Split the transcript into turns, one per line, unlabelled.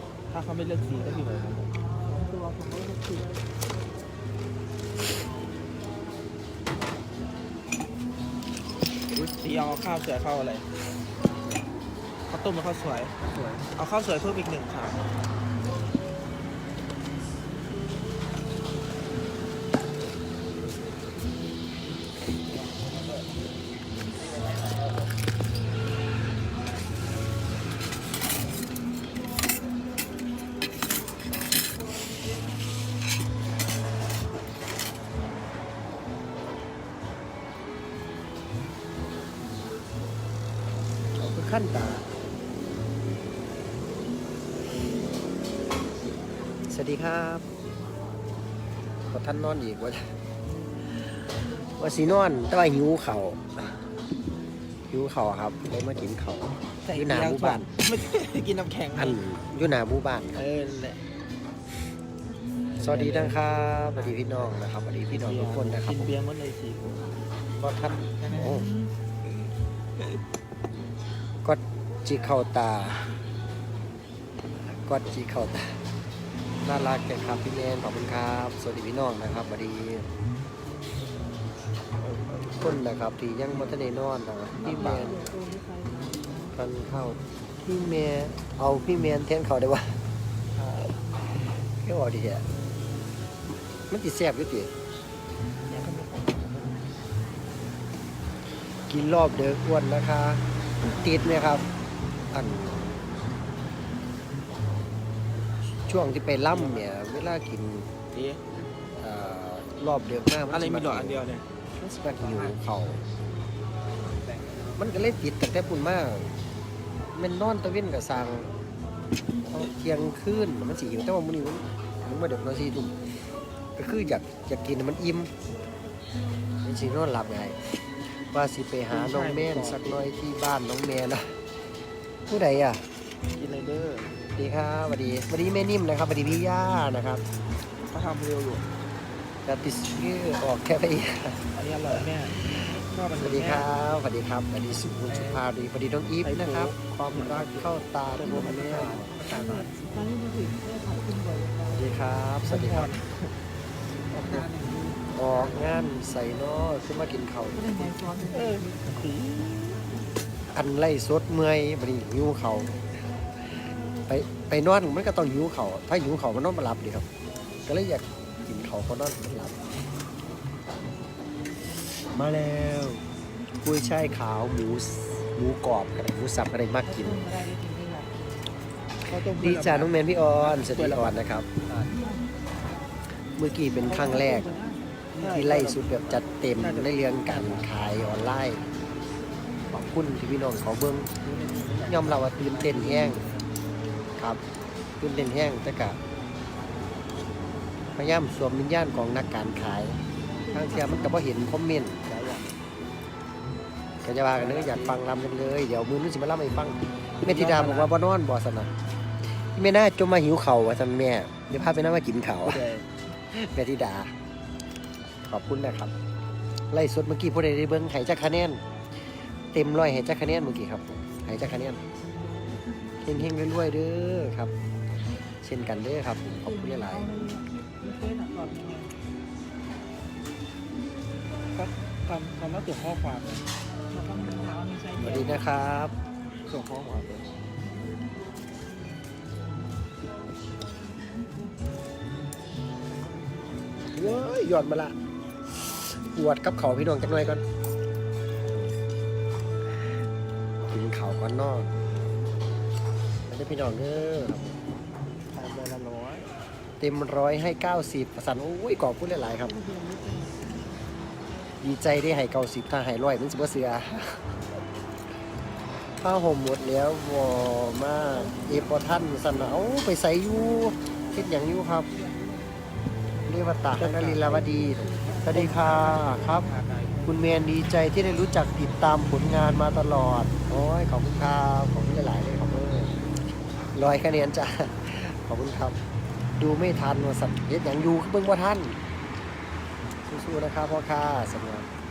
ถ้าเขาไม่เลือกสีก็อยู่เลยครับผม
สองตัวผมก็จะซื้อ
อุ๊ยสีเอาข้าวสวยข้าวอะไรข้าวต้มหรือข้าวสวย
สวย
เอาข้าวสวยเพิ่มอีกหนึ่งค
รับ ขั้นตา สวัสดีครับขอท่านนอนอีกว่าว่าสีนอน แต่ว่าหิวเขา่าวหิวเข่าวครับเลยมากินเขา่าวอยู่หน้าหมู่บ้าน
ไม่ได้กินน้ำแข็ง
อันอยู่หน้าหมู่บ้านครับ
เออนั่นแหละ
สวัสดีนะครับสวัสดีพี่น้องนะครับสวัสดีพี่น้องทุกคนนะครับ
กิน
ผม
เบียร์หมดเลยสิ
ก็ท่านโอ้ ก็จีเข่าตาก็จีเข่าตา น่ารักจังครับพี่แนนขอบคุณครับ สวัสดีพี่น้องนะครับสวัสดีคนนะครับที่ยังมัทนได้นอนนะครับพี่แมน
เดี๋ยวตัวที่ใคร
กันเข้าพี่แมนเอาพี่แมนแทนเขาได้ว่าแค่บอกดีแค่มันติดแสบอยู่ติ
กิ
นรอบเดืออ้วนนะคะ ติดไหมครับ อัน ช่วงที่ไปล่ำเนี่ย เวลากิน
ดี
เอ่อรอบเดือกมาก
อะไรมีหลอดอันเดียวเนี่ย
มันสปาหิวเขามันก็เลยติดตั้งแต่ปุ่นมากแมันนอนตะเว้นกับสังเอาเที่ยงคืนมันสิหิวแต่ว่ามื้อนี้มันมันมาเด็กน้อยสี่ทุ่มก็คืออยากอยากกินให้มันอิ่มมันสินอนหลับไง ว่าสิไปหาน้องแม่นสักหน่อยที่บ้านน้องแม่นะผู้ใดอะ
กินไรเดอร์
สวัสดีครับสวัสดีสวัสดีแม่นิ่มนะครับสวัสดีพี่ย่านะครับ
เขาทำเร็วอยู่
แต่ติดชื่อออกแค่ไป
อันนี้อร่อยแม่ชอบมัน
สวัสดีครับสวัสดีครับสวัสดีสุขุมสุภาพดีสวัสดีน้องอีฟนะครับ ความรักเข้าตาทุกคนเนี่ย
สามบาท
ตอนนี้มันถึงได้ขายขึ้นบ่อย
สวัสดีครับสวัสดีครับ
ออกงานอย่างนี้
ออกงานใส่นอขึ้นมากินเขาว
อัน
ไล่สดเมื่อยบริหิวเขาวไปไปนอนมันก็ต้องหิวเขาวถ้าหิวเขาวมันนอนมาหลับดีครับ ก็เลยอยากกินเขาวก็นอนไม่หลับ มาแล้วกุ้ยช่ายขาวหมูสหมูกรอบอะไรหมูสับอะไรมากกิน
ไม่ได้ได้กินที่ไหน
ข้าวต้ม
ดีจ้าน้องแมนพี่ออนสวัสดีออนนะครับ เมื่อกี้เป็นครั้งแรก ที่ไล่สุดแบบจัดเต็มในเรื่องการขายออนไลน์ขอบคุณที่พี่น้องเขาเบิ้งยอมรับว่าตื่นเต้นแห้งครับตื่นเต้นแห้งแต่กะพยายามสวมวิญญาณของนักการขายทางเทียมันก็บ่เห็นคอมเมนต์หลายอย่างก็จะว่ากันเนื้อะอยากฟังรำกันเลย เดี๋ยวมือนู้นสิมาล่ำให้ฟังแม่ธิดาบอกว่าบ่นอนบ่สนะแม่น่าจมมาหิวเข่าวว่าซั่นแม่เดี๋ยวพาไปนั่งมากินข้าว
เลย
แม่ธิดา ขอบคุณนะครับ ไล่สดเมื่อกี้ผู้ใดได้เบิ้งไห้จักคะแนน เต็มร้อยไห้จักคะแนนเมื่อกี้ครับไห้จักคะแนนเฮงๆรวยๆเด้อครับ เช่นกันเด้อครับ ขอบคุณหลาย
ไม่เคยหนักก่อนไง
ก็ทำทำแล้วส่งข้อความเลย
เราต้องมีเท้ามีใช้
ๆสวัสดีนะครับ
ส่งข้อความเลย
เว้ยหยอดมาละ ปวดกับเขาพี่น้องจักหน่อยก่อน กินเขาก่อนนอกไม่ได้พี่น้องเด้อครับ
ขายละร้อย
เต็มร้อยให้เก้าสิบสันโอ้ยกอบพูดหลายๆครับ ดีใจได้ให้เก้าสิบถ้าให้ร้อยมันสิบ่เสือผ้าห่มหมดแล้ววอมากเอฟอท่านสันเอาไปใส่อยู่คิดอย่างอยู่ครับเรียกว่าตากนลินลาวดี สวัสดีค่ะครับ คุณเมนดีใจที่ได้รู้จักติดตามผลงานมาตลอด โอ้ยขอบคุณครับขอบคุณหลายๆเลยครับเออร้อยคะแนนจ้าขอบคุณครับ ดูไม่ทันว่าสัตว์เฮ็ดอย่างยูเบิ่งว่าท่านสู้ๆนะครับพ่อค้าสำหรับ